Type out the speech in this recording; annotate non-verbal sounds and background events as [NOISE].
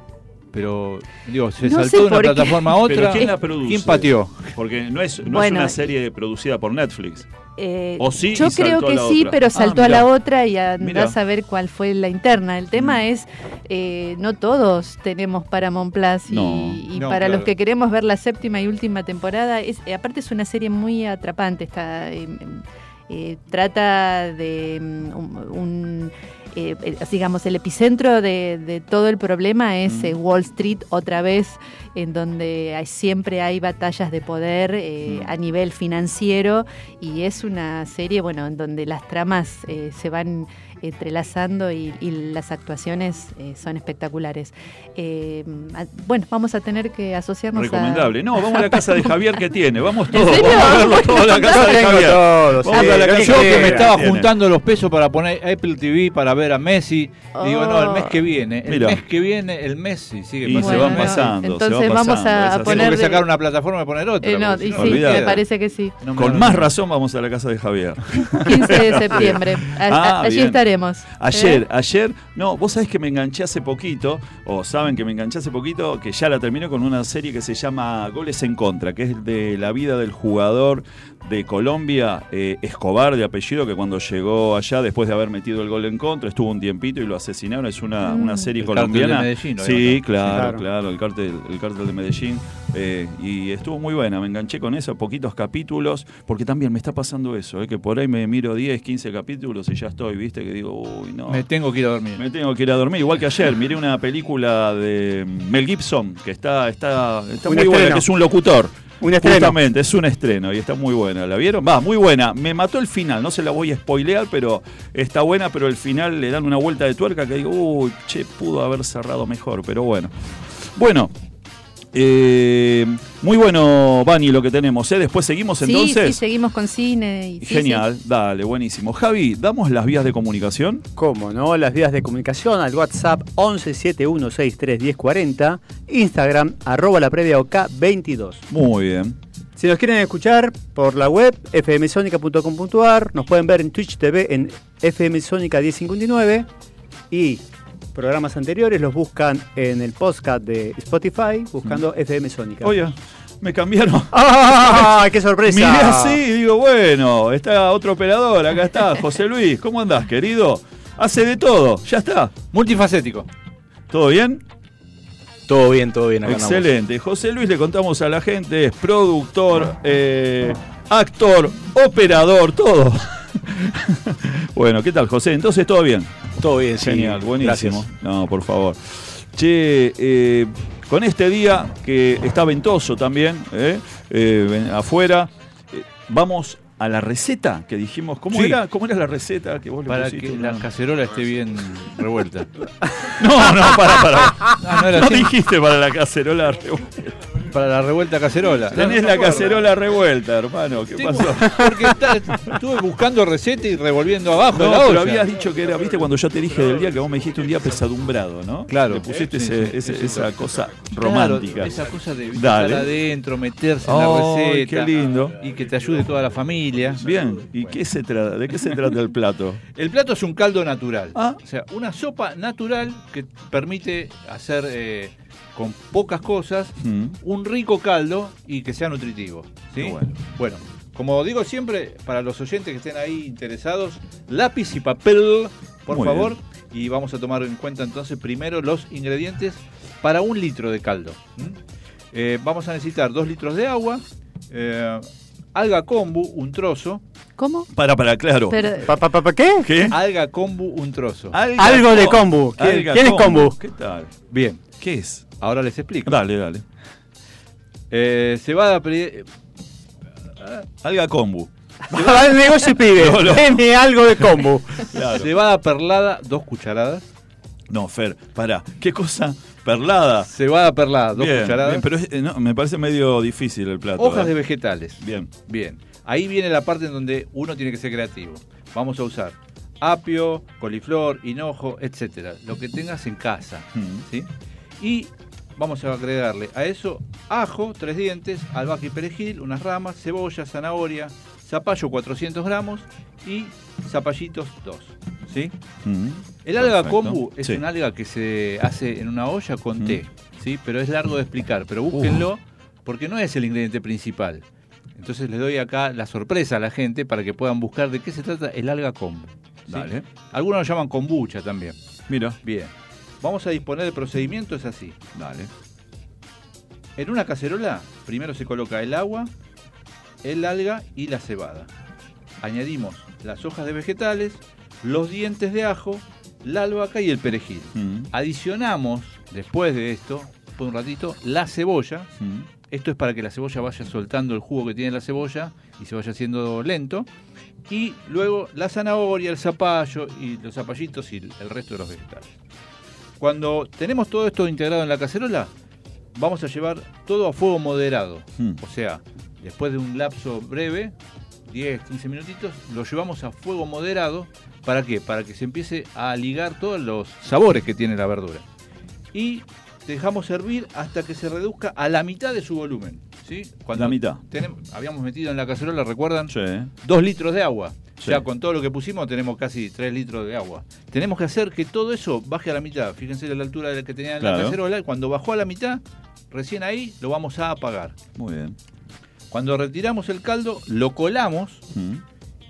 Pero, digo, se No saltó de una qué. plataforma a otra. Pero ¿quién la produce? ¿Quién pateó? Porque no es, no es una serie producida por Netflix. Eh, ¿O sí yo creo que sí, otra? pero Ah, saltó a mirá. la otra y andás a ver cuál fue la interna. El tema Mm. es, eh, no todos tenemos Paramount Plus y, No. y No, para claro. los que queremos ver la séptima y última temporada, es, eh, aparte es una serie muy atrapante. Está, eh, eh, trata de mm, un... eh, eh, digamos, el epicentro de, de todo el problema es Mm. eh, Wall Street otra vez, en donde hay- siempre hay batallas de poder eh, Mm. a nivel financiero y es una serie, bueno, en donde las tramas se van entrelazando y, y las actuaciones eh, son espectaculares. Eh, a- bueno, vamos a tener que asociarnos Recomendable. a... No, vamos a la casa de [LAUGHS] Javier que tiene. Vamos todos. Vamos a verlo todo a la casa de Javier. todo, Vamos sí, a la casa Yo que me estaba Tiene. juntando los pesos para poner Apple TV para ver a Messi, digo, no, el mes que viene, el Mira. mes que viene, el Messi sigue Y se pasando. van pasando, se entonces van vamos pasando, a, así. Tengo poner... que sacar una plataforma y poner otra. eh, no, y sí, me parece que sí. no me Con más razón vamos a la casa de Javier. [LAUGHS] 15 de [LAUGHS] septiembre. A- Ah, allí bien. Ayer, ¿Eh? ayer, no, vos sabés que me enganché hace poquito, o saben que me enganché hace poquito, que ya la terminé con una serie que se llama Goles en Contra, que es de la vida del jugador de Colombia, eh, Escobar de apellido, que cuando llegó allá, después de haber metido el gol en contra, estuvo un tiempito y lo asesinaron. Es una, Mm. una serie El cártel colombiana. de Medellín, sí, claro, Claro. claro, el cártel, el cártel de Medellín. Eh, y estuvo muy buena, me enganché con eso, poquitos capítulos, porque también me está pasando eso, eh, que por ahí me miro 10, 15 capítulos y ya estoy, viste, que digo, uy, no. Me tengo que ir a dormir. Me tengo que ir a dormir, igual que ayer, miré una película de Mel Gibson, que está, está, muy buena, que es un locutor. Un estreno. Justamente, es un estreno y está muy buena. ¿La vieron? Va, muy buena. Me mató el final, no se la voy a spoilear, pero está buena, pero el final le dan una vuelta de tuerca que digo, uy, che, pudo haber cerrado mejor, pero bueno. Bueno, eh, muy bueno, Vani, lo que tenemos. ¿eh? Después seguimos Sí, entonces. sí, seguimos con cine. Y, sí, Genial, dale, buenísimo. Javi, ¿damos las vías de comunicación? ¿Cómo no? Las vías de comunicación al WhatsApp 1171631040, Instagram arroba la previa OK 22. Muy bien. Si nos quieren escuchar por la web fmsonica.com.ar, nos pueden ver en Twitch TV en fmsonica 1059 y programas anteriores los buscan en el podcast de Spotify buscando FM Sónica. Oye, me cambiaron. [LAUGHS] ¡Ah! ¡Qué sorpresa! Miré así y digo, bueno, está otro operador, acá está, [LAUGHS] José Luis, ¿cómo andás, querido? Hace de todo, ya está. Multifacético. ¿Todo bien? Todo bien, todo bien. acá andamos. Excelente. José Luis, le contamos a la gente, es productor, eh, actor, operador, todo. [LAUGHS] bueno, ¿qué tal, José? Entonces, ¿todo bien? Todo bien, sí. Genial, buenísimo. Gracias. No, por favor. Che, eh, con este día que está ventoso también, eh, eh, afuera, eh, vamos a la receta que dijimos. ¿Cómo, Sí. era, ¿Cómo era la receta que vos le Para que la cacerola esté bien revuelta. [LAUGHS] no, no, para, para. [LAUGHS] No dijiste para la cacerola revuelta. Para la revuelta cacerola. Tenés no la cacerola revuelta, hermano. ¿Qué Tengo- pasó? [LAUGHS] Porque está- estuve buscando receta y revolviendo abajo No, la pero olla. habías dicho que era, viste, cuando yo te dije del día que vos me dijiste un día pesadumbrado, ¿no? Claro. Le pusiste Sí, ese- sí, ese- sí, esa sí. cosa Claro, romántica. esa cosa de estar adentro, meterse en la receta. qué lindo. Y que te ayude toda la familia. Bien, ¿y qué se trata? ¿De qué se trata el plato? [LAUGHS] El plato es un caldo natural. Ah. O sea, una sopa natural que permite hacer eh, con pocas cosas Mm. un rico caldo y que sea nutritivo. ¿sí? Bueno. Bueno, como digo siempre, para los oyentes que estén ahí interesados, lápiz y papel, por Muy favor. Y vamos a tomar en cuenta entonces primero los ingredientes para un litro de caldo. Eh, vamos a necesitar dos litros de agua, eh, alga kombu, un trozo, ¿Cómo? Para, para, claro. Pero, ¿Pa, pa, pa, pa qué? ¿Qué? alga kombu, un trozo. Alga Algo de kombu. ¿Quién- quién es kombu? ¿Qué tal? Bien, ¿Qué es? ahora les explico. Dale, dale. Eh, cebada pre- Alga kombu. [LAUGHS] Va al negocio y pide. [LAUGHS] No, no. Deme algo de kombu. Claro. cebada perlada, dos cucharadas. No, Fer, pará. ¿Qué cosa? Perlada. Cebada perlada, dos bien, cucharadas. bien, pero es- eh, no, me parece medio difícil el plato. Hojas ¿eh? de vegetales. Bien. Bien. Ahí viene la parte en donde uno tiene que ser creativo. Vamos a usar apio, coliflor, hinojo, etcétera. Lo que tengas en casa. Mm. ¿sí? Y vamos a agregarle a eso ajo, tres dientes, albahaca y perejil, unas ramas, cebolla, zanahoria, zapallo 400 gramos y zapallitos 2. ¿sí? Mm. El alga Perfecto. kombu es Sí. un alga que se hace en una olla con Mm. té, ¿sí? pero es largo de explicar, pero búsquenlo porque no es el ingrediente principal. Entonces les doy acá la sorpresa a la gente para que puedan buscar de qué se trata el alga kombu. ¿sí? Dale. Algunos lo llaman kombucha también. Mira. Bien. Vamos a disponer del procedimiento, es así. Dale. En una cacerola, primero se coloca el agua, el alga y la cebada. Añadimos las hojas de vegetales, los dientes de ajo, la albahaca y el perejil. Mm. Adicionamos, después de esto, por un ratito, la cebolla. Mm. Esto es para que la cebolla vaya soltando el jugo que tiene la cebolla y se vaya haciendo lento. Y luego la zanahoria, el zapallo y los zapallitos y el resto de los vegetales. Cuando tenemos todo esto integrado en la cacerola, vamos a llevar todo a fuego moderado. Mm. O sea, después de un lapso breve, 10, 15 minutitos, lo llevamos a fuego moderado. ¿Para qué? Para que se empiece a ligar todos los sabores que tiene la verdura. Y dejamos hervir hasta que se reduzca a la mitad de su volumen. ¿sí? La mitad. tenemos- habíamos metido en la cacerola, ¿recuerdan? Sí. Dos litros de agua. Sí. Ya con todo lo que pusimos tenemos casi 3 litros de agua. Tenemos que hacer que todo eso baje a la mitad. Fíjense la altura de la que tenía en Claro. la cacerola. y Cuando bajó a la mitad, recién ahí lo vamos a apagar. Muy bien. Cuando retiramos el caldo, lo colamos Mm.